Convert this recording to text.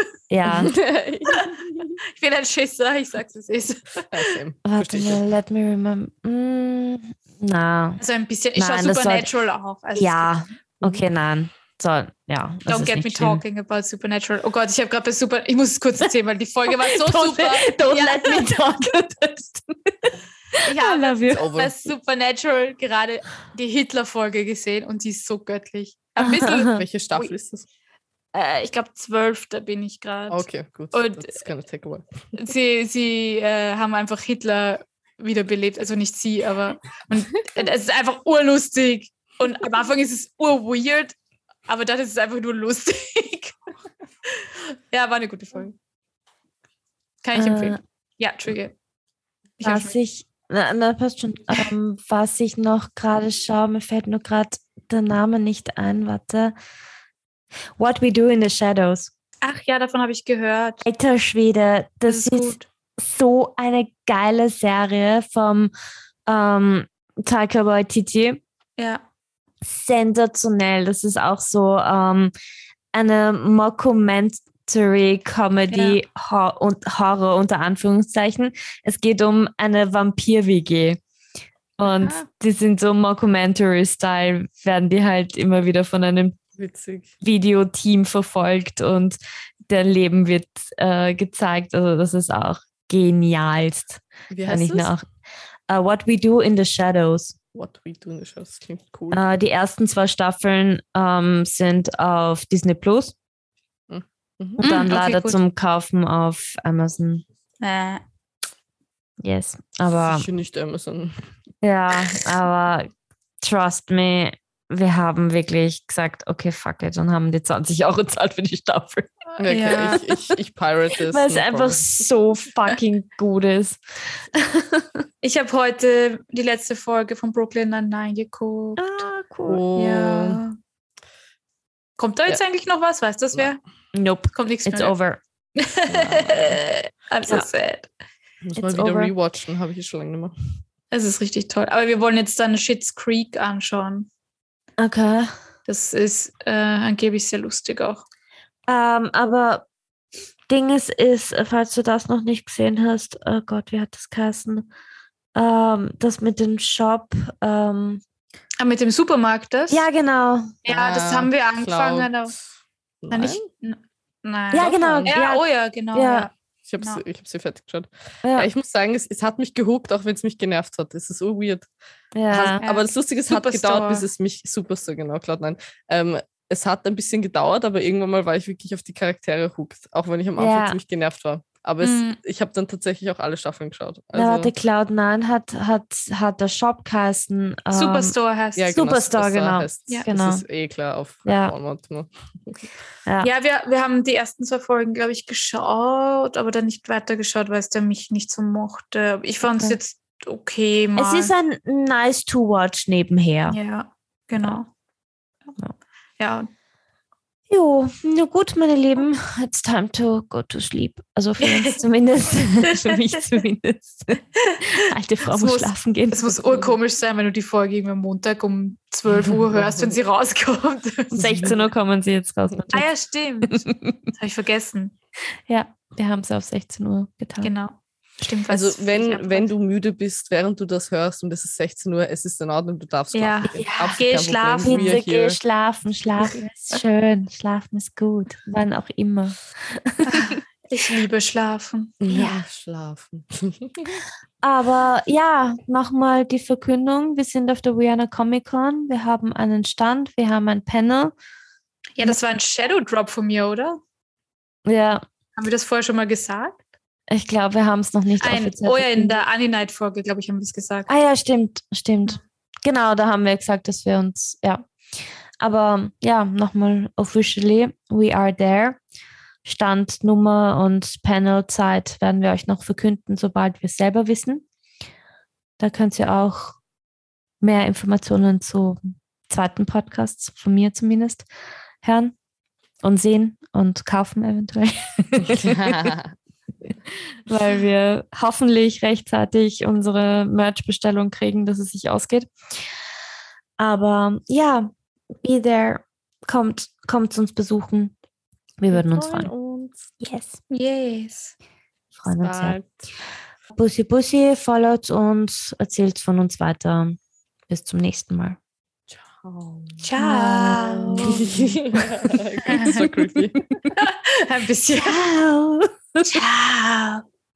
ja. Ich bin ein Schisser, ich sag's es ist. Ja, same. Warte mal, let me remember. Mm, na, Also ein bisschen, ich Nein, schaue das soll- Supernatural auch. Also ja, okay, nein. So, ja. das Don't ist get me schlimm. talking about Supernatural. Oh Gott, ich habe gerade bei Super. Ich muss es kurz erzählen, weil die Folge war so Don't- super. Don't Ja. let me talk. Ich habe. Over. bei Supernatural gerade die Hitler-Folge gesehen und die ist so göttlich. Ein bisschen, Welche Staffel ist das? äh, ich glaube, zwölfte bin ich gerade. Okay, gut. Und- That's gonna take a while. Sie, sie äh, haben einfach Hitler wiederbelebt. Also nicht sie, aber und es ist einfach urlustig. Und am Anfang ist es urweird, aber dann ist es einfach nur lustig. ja, war eine gute Folge. Kann ich Äh, empfehlen. Ja, Trigger. Ich Was ich, na, na passt schon. Ähm, was ich noch gerade schaue, mir fällt nur gerade der Name nicht ein. Warte. What We Do in the Shadows. Ach ja, davon habe ich gehört. Alter Schwede, das, ist, gut. so eine geile Serie vom ähm, Taika Waititi. Ja. sensationell. Das ist auch so ähm, eine Mockumentary Comedy Hor und Horror unter Anführungszeichen. Es geht um eine Vampir-WG. Und Aha. die sind so Mockumentary-Style, werden die halt immer wieder von einem Witzig. Videoteam verfolgt und der Leben wird äh, gezeigt. Also das ist auch genialst. Wie Kann heißt ich auch. Uh, What We Do in the Shadows. What We Do in the Shadows. Klingt cool. Äh, die ersten zwei Staffeln ähm, sind auf Disney Plus Mhm. und dann okay, leider gut. zum Kaufen auf Amazon. Äh, Yes. Aber Sicher nicht Amazon. ja, aber trust me, wir haben wirklich gesagt, okay, fuck it, und haben die 20 Euro zahlt für die Staffel. Okay, Ja. ich, ich, ich pirate es. Weil es no einfach problem. so fucking gut ist. ich habe heute die letzte Folge von Brooklyn Nine-Nine geguckt. Ah, Oh. Ja. Kommt da jetzt eigentlich noch was? Weißt du das wer? Nope, Kommt nichts it's mehr. over. I'm so Ja. sad. Muss It's mal wieder over. rewatchen, habe ich schon lange nicht mehr. Es ist richtig toll. Aber wir wollen jetzt dann Shits Creek anschauen. Okay. Das ist äh, angeblich sehr lustig auch. Ähm, aber Ding ist, ist, falls du das noch nicht gesehen hast, oh Gott, wie hat das geheißen? Ähm, das mit dem Shop. Ähm, Ah, mit dem Supermarkt das? ja, genau. Ja, das haben wir angefangen. Cloud. Na, Nein? nicht, nein. Ja, genau. Ja, Ja, oh ja, genau. Ja. Ja. Ich habe sie, ich hab sie fertig geschaut. Ja, Ja, ich muss sagen, es, es hat mich gehuckt, auch wenn es mich genervt hat. Es ist so weird. ja. Aber das Lustige ist, es hat gedauert, bis es mich, Superstar, genau, Cloud9. Ähm, es hat ein bisschen gedauert, aber irgendwann mal war ich wirklich auf die Charaktere hooked, auch wenn ich am Anfang Ja. ziemlich genervt war. Aber es, Mhm. ich habe dann tatsächlich auch alle Staffeln geschaut. Also, Na, warte, Cloud9 hat, hat, hat der Shop geheißen. Ähm, Superstore heißt ja, es. genau, Superstar, genau. heißt, Ja. Genau. Das ist eh klar auf Ja. Walmart. Ne? Ja. Ja, wir, wir haben die ersten zwei Folgen, glaube ich, geschaut, aber dann nicht weitergeschaut, weil es der mich nicht so mochte. Ich fand es Okay. jetzt okay mal. Es ist ein nice to watch nebenher. Ja, genau. Ja. Ja, Jo, na gut, meine Lieben, it's time to go to sleep. Also für uns zumindest. für mich zumindest. Alte Frau muss, muss- schlafen gehen. es muss urkomisch sein, wenn du die Folge irgendwie am Montag um 12 Uhr hörst, wenn sie rauskommt. Um 16 Uhr kommen sie jetzt raus. Ah ja, stimmt. Das habe ich vergessen. Ja, wir haben es auf 16 Uhr getan. Genau. Stimmt. Also wenn, wenn du müde bist, während du das hörst und es ist 16 Uhr, es ist in Ordnung, du darfst Ja. schlafen. gehen. Ja, geh schlafen. Bitte geh schlafen. Schlafen ist schön. Schlafen ist gut. Wann auch immer. Ich liebe Schlafen. Ja, schlafen. Aber ja, nochmal die Verkündung. Wir sind auf der Vienna Comic Con. Wir haben einen Stand, wir haben ein Panel. Ja, das war ein Shadow Drop von mir, oder? Ja, Haben wir das vorher schon mal gesagt? Ich glaube, wir haben es noch nicht Ein, offiziell oh ja, in der Annie-Night-Folge, glaube ich, haben wir es gesagt. Ah ja, stimmt, stimmt. Genau, da haben wir gesagt, dass wir uns, ja. Aber ja, nochmal officially, we are there. Stand, Nummer und Panelzeit werden wir euch noch verkünden, sobald wir es selber wissen. Da könnt ihr auch mehr Informationen zu zweiten Podcasts, von mir zumindest, hören und sehen und kaufen eventuell. weil wir hoffentlich rechtzeitig unsere Merch-Bestellung kriegen, dass es sich ausgeht. Aber ja, be there, kommt, kommt uns besuchen. Wir würden uns freuen. uns. Yes. Yes. Freuen uns sehr. Bussi Bussi, followt uns, erzählt von uns weiter. Bis zum nächsten Mal. Ciao. Ciao. Klingt so creepy. Ein bisschen. Ciao. 好。